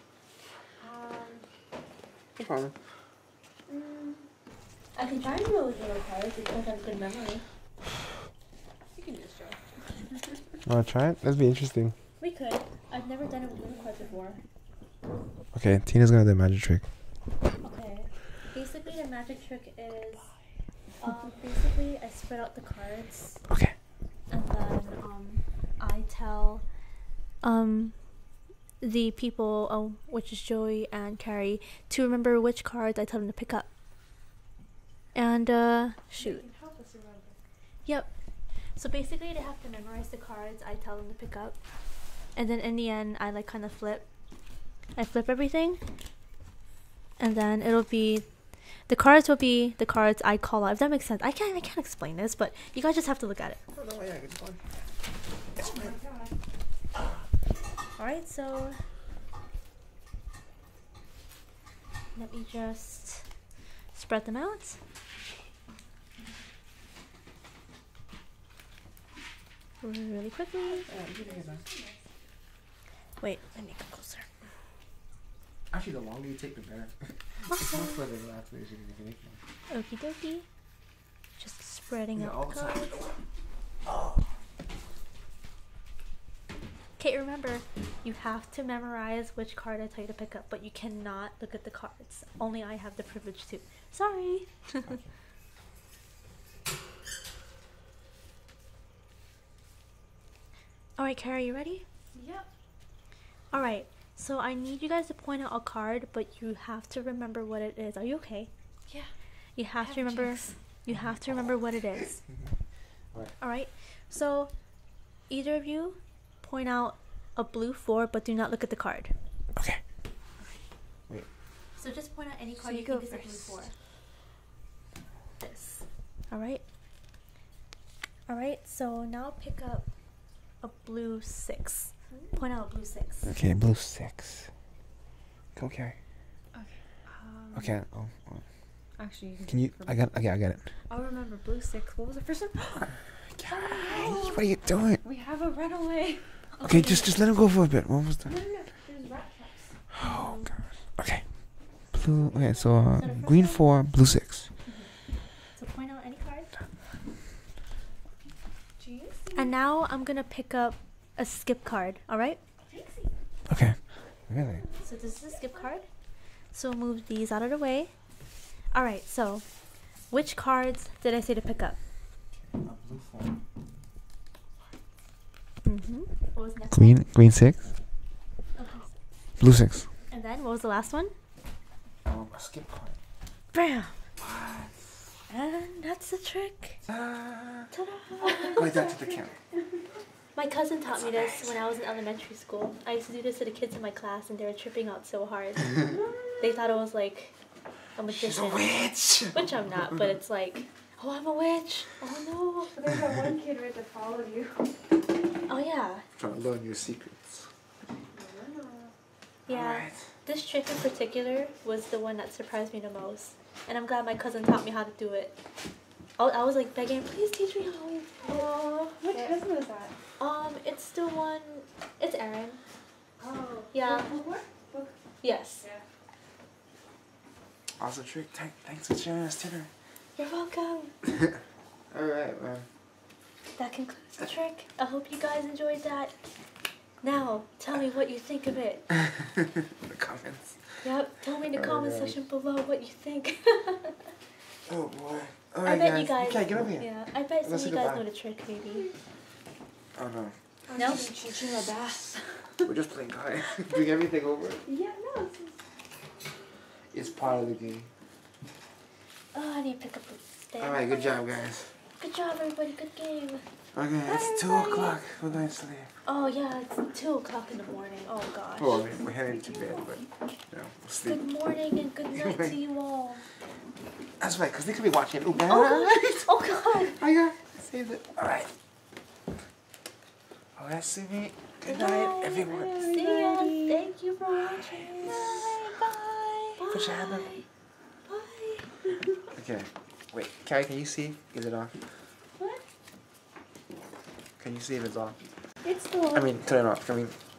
Um, No problem. Mm, I can try and do it with Uno cards you guys have good memory. you can just show. Wanna try it? That'd be interesting. We could. I've never done it with Uno cards before. Okay, Tina's gonna do a magic trick. Okay. Basically, the magic trick is, um, basically I spread out the cards Okay. and then um, I tell um, the people, oh, which is Joey and Carrie, to remember which cards I tell them to pick up. And uh, shoot. can help us remember. Yep. So basically, they have to memorize the cards I tell them to pick up, and then in the end, I like kind of flip. I flip everything, and then it'll be, the cards will be the cards I call out. If that makes sense, I can't I can't explain this, but you guys just have to look at it. No, no, yeah, it's fine. Oh my god. All right, so let me just spread them out. Really quickly. Wait, let me come closer. Actually, the longer you take, the better. it's much better than after you make one. Okie dokie. Just spreading Yeah, out the the time. cards. Okay, remember, you have to memorize which card I tell you to pick up, but you cannot look at the cards. Only I have the privilege to. Sorry. Alright, Carrie, you ready? Yep. Alright, so I need you guys to point out a card, but you have to remember what it is. Are you okay? Yeah. You have to remember. jinx. You have to remember what it is. Alright. All right. So, either of you point out a blue four, but do not look at the card. Okay. So just point out any So card you you, go think is a blue four. This. All right. All right. So now pick up a blue six. Point out a blue six. Okay, blue six. Go, Carrie. Um, Okay. Oh, oh. Actually, you can, Can you? I got. Okay, I got it. I'll remember blue six. What was the first one? Carrie, what are you doing? We have a runaway. Okay, just just let him go for a bit. What was that? No, no, no. There's rat traps. Oh god. Okay. Blue. Okay, so uh, So the first green one? four, blue six. So point out any card. Do And now I'm gonna pick up a skip card. All right. Okay. Really? So this is a skip card. So we'll move these out of the way. All right. So, which cards did I say to pick up? blue four. Mm-hmm. What was next Green green six. Okay. Blue six. And then what was the last one? Um, a skip card. Bam. And that's the trick. Ta-da! Ta-da! Like to the camera. My cousin taught me this when I was in elementary school. I used to do this to the kids in my class, and they were tripping out so hard. they thought it was like a She's a magician, witch. which I'm not. But it's like, oh, I'm a witch. Oh But there's that one kid right that followed you. No. Oh yeah. Trying to learn your secrets. Yeah. Alright. This trick in particular was the one that surprised me the most, and I'm glad my cousin taught me how to do it. I, I was like begging, please teach me how. we-" Oh, which Yeah. cousin was that? Um, it's the one. It's Aaron. Oh. Yeah. Book, book, book. Yes. Yeah. Awesome trick. Thanks for sharing us, Titter. You're welcome. Alright, man. That concludes the trick. I hope you guys enjoyed that. Now, tell me what you think of it. In the comments. Yep, tell me in the oh, comment Alright. section below what you think. Oh boy. I bet guys. you guys. Okay, get over here. Yeah, I bet some Let's of you guys know the trick, maybe. Oh no. I'm No? just teaching a bath. We're just playing guy. Bring everything over. Yeah, no. It's It's part of the game. Oh, I need to pick up the stand. Alright, good job, guys. Good job, everybody. Good game. Okay, it's 2 o'clock. We're going to sleep. Oh yeah, it's two o'clock in the morning. Oh gosh. Well, we're heading to bed, but you know, we'll sleep. Good morning and good night to you all. That's right, because they could be watching. Ooh, Oh god. Oh god. I got saved it. Alright. Oh, that's Simi. Good night, everyone. See ya. Thank you for watching. Bye. Bye. hand up. Bye. Okay. Wait, Carrie, can you see? Is it off? What? Can you see if it's off? It's still. I mean, turn it off. I mean,